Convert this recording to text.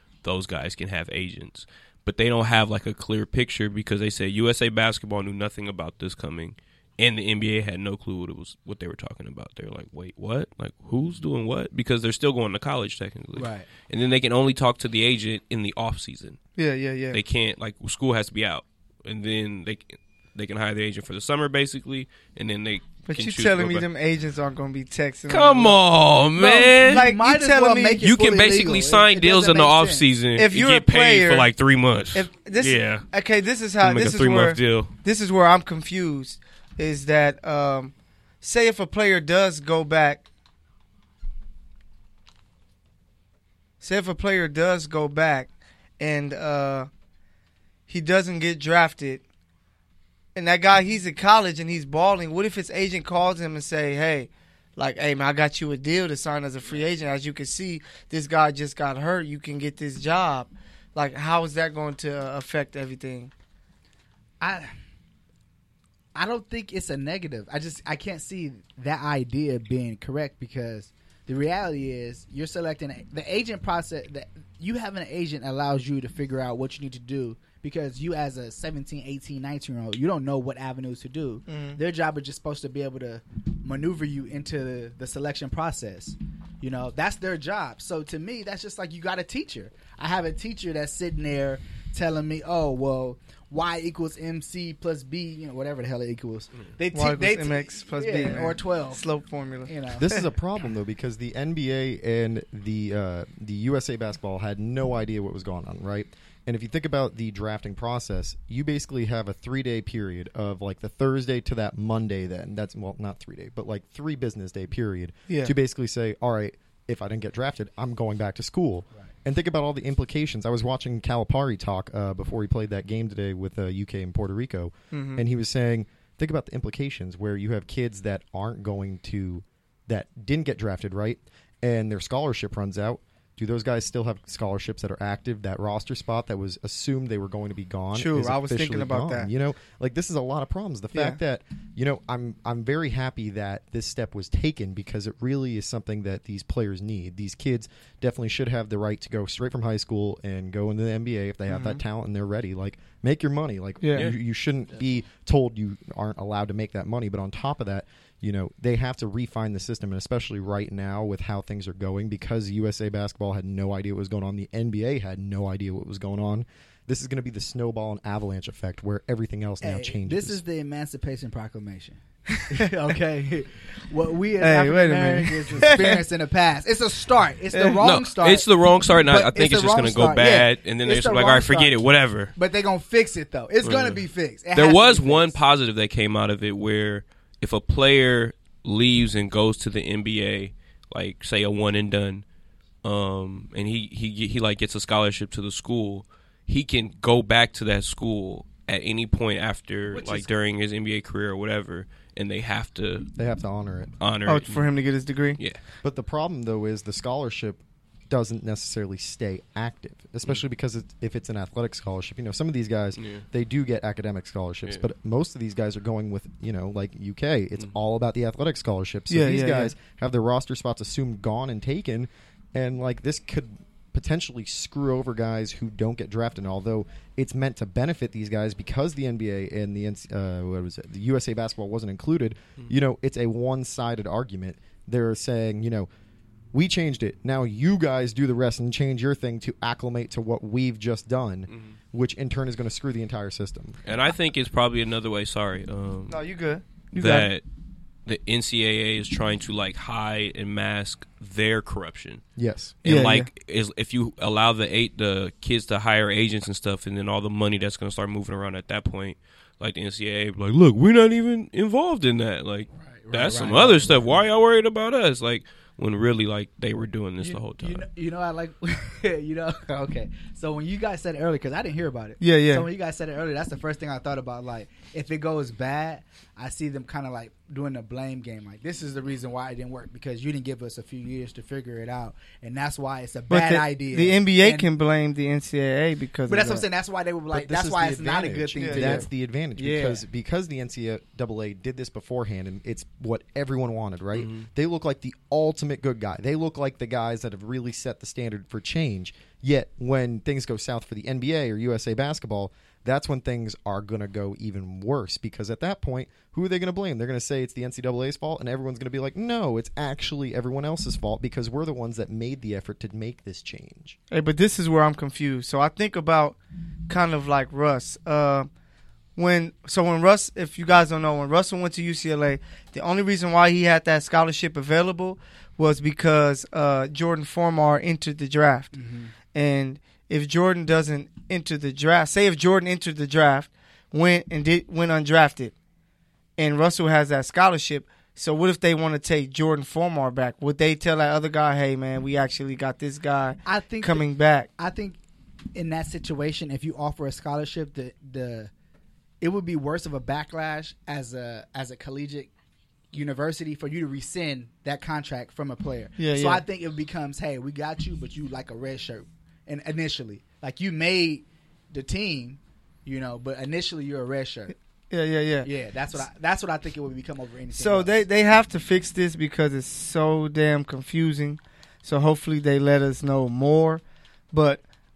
Those guys can have agents. But they don't have like a clear picture because they say USA basketball knew nothing about this coming and the NBA had no clue what it was what they were talking about. They're like, wait, what? Like who's doing what? Because they're still going to college technically. Right. And then they can only talk to the agent in the off season Yeah, yeah, yeah. they can't like school has to be out, and then they they can hire the agent for the summer basically, and then they. but can you choose to telling me go back- them agents aren't going to be texting? Come on, man! like, you telling me- it you can fully basically legal. It- sign it deals doesn't in the make off sense. season. If you're and a get paid player- for like three months, If this, yeah, uh, Okay, this is You how. make a This is three where. month deal. This is where I'm confused. Is that um, say if a player does go back. Say if a player does go back, and uh, he doesn't get drafted, and that guy he's in college and he's balling. What if his agent calls him and say, "Hey, like, hey man, I got you a deal to sign as a free agent. As you can see, this guy just got hurt. You can get this job." Like, how is that going to uh, affect everything? I I don't think it's a negative. I just I can't see that idea being correct because the reality is you're selecting the agent process that you having an agent allows you to figure out what you need to do because you as a 17 18 19 year old you don't know what avenues to do their job is just supposed to be able to maneuver you into the selection process you know that's their job so to me that's just like you got a teacher i have a teacher that's sitting there telling me oh well y equals mc plus b you know whatever the hell it equals Mm. they te- Y they equals te- mx plus b yeah, man. or 12 slope formula. you know This is a problem though because the NBA and the uh, the USA basketball had no idea what was going on, right? And if you think about the drafting process, you basically have a three day period of like the Thursday to that Monday. Then that's well, not three day, but like three business day period Yeah. to basically say, all right, if I didn't get drafted, I'm going back to school. And think about all the implications. I was watching Calipari talk uh, before he played that game today with uh, UK and Puerto Rico, Mm-hmm. and he was saying, think about the implications where you have kids that aren't going to that didn't get drafted, right? And their scholarship runs out. Do those guys still have scholarships that are active? That roster spot that was assumed they were going to be gone. True, is I was thinking officially about gone. that. You know, like this is a lot of problems. The fact Yeah. that you know, I'm I'm very happy that this step was taken because it really is something that these players need. These kids definitely should have the right to go straight from high school and go into the NBA if they have that talent and they're ready. Like make your money. Like Yeah. you, you shouldn't be told you aren't allowed to make that money. But on top of that, you know, they have to refine the system, and especially right now with how things are going, because USA basketball had no idea what was going on, the NBA had no idea what was going on. This is going to be the snowball and avalanche effect where everything else now Hey, changes. This is the Emancipation Proclamation. okay, what we as Hey, wait African a minute. Americans experienced in the past. It's a start. It's the wrong no, start. it's the wrong start, and But I, I think it's it's, the just wrong going to go start. bad, Yeah. and then they're It's just the like, all wrong right, forget start. it, whatever. but they're gonna fix it though. It's gonna be fixed. It there has to was be one fixed. positive that came out of it where if a player leaves and goes to the NBA, like say a one and done, um, and he he he like gets a scholarship to the school, he can go back to that school at any point after like during his NBA career or whatever, and they have to they have to honor it. honor Oh, it. for him to get his degree. yeah. But the problem though is the scholarship doesn't necessarily stay active, especially Mm. because it, if it's an athletic scholarship, you know, some of these guys they do get academic scholarships, Yeah. but most of these guys are going with you know like UK. It's all about the athletic scholarships. So Mm. Yeah, these yeah, guys yeah. have their roster spots assumed gone and taken, and like this could potentially screw over guys who don't get drafted. And although it's meant to benefit these guys because the NBA and the NC uh, what was it, the USA basketball wasn't included, you know, it's a one-sided argument. They're saying, you know, we changed it. Now you guys do the rest and change your thing to acclimate to what we've just done, which in turn is going to screw the entire system. And I think it's probably another way. Sorry, um, No, you good. You got it. that the NCAA is trying to like hide and mask their corruption. Yes. and Yeah, like is if you allow the eight the kids to hire agents and stuff, and then all the money that's going to start moving around at that point, like the NCAA, be like look, we're not even involved in that. Like that's some other stuff. Why y'all worried about us? Like when really like they were doing this You, the whole time. you know, you know, I like. you know, okay. So when you guys said it earlier, because I didn't hear about it. Yeah, yeah. So when you guys said it earlier, that's the first thing I thought about. Like, if it goes bad, I see them kind of like doing a blame game. Like this is the reason why it didn't work because you didn't give us a few years to figure it out, and that's why it's a bad the, idea. The NBA And- can blame the NCAA because. But of that's what I'm that. saying. That's why they were like. But this That's is why the it's not a good advantage. thing Yeah, to That's do. the advantage Yeah. because because the NCAA did this beforehand, and it's what everyone wanted, right? They look like the ultimate good guy. They look like the guys that have really set the standard for change. Yet when things go south for the NBA or USA basketball, that's when things are going to go even worse because at that point, who are they going to blame? They're going to say it's the NCAA's fault, and everyone's going to be like, "No, it's actually everyone else's fault because we're the ones that made the effort to make this change." Hey, but this is where I'm confused. So I think about kind of like Russ. Uh, when so when Russ, if you guys don't know, when Russell went to UCLA, the only reason why he had that scholarship available was because uh, Jordan Formar entered the draft. Mm-hmm. And if Jordan doesn't enter the draft, say if Jordan entered the draft, went and did went undrafted, and Russell has that scholarship. So what if they want to take Jordan Formar back? Would they tell that other guy, "Hey man, we actually got this guy"? I think coming back. I think in that situation, if you offer a scholarship, the the it would be worse of a backlash as a as a collegiate university for you to rescind that contract from a player. Yeah, so yeah. I think it becomes, hey, we got you, but you like a red shirt, and initially, like you made the team, you know, but initially you're a red shirt. Yeah, yeah, yeah. Yeah, that's what I that's what I think it would become over anything. So else. they they have to fix this because it's so damn confusing. So hopefully they let us know more. But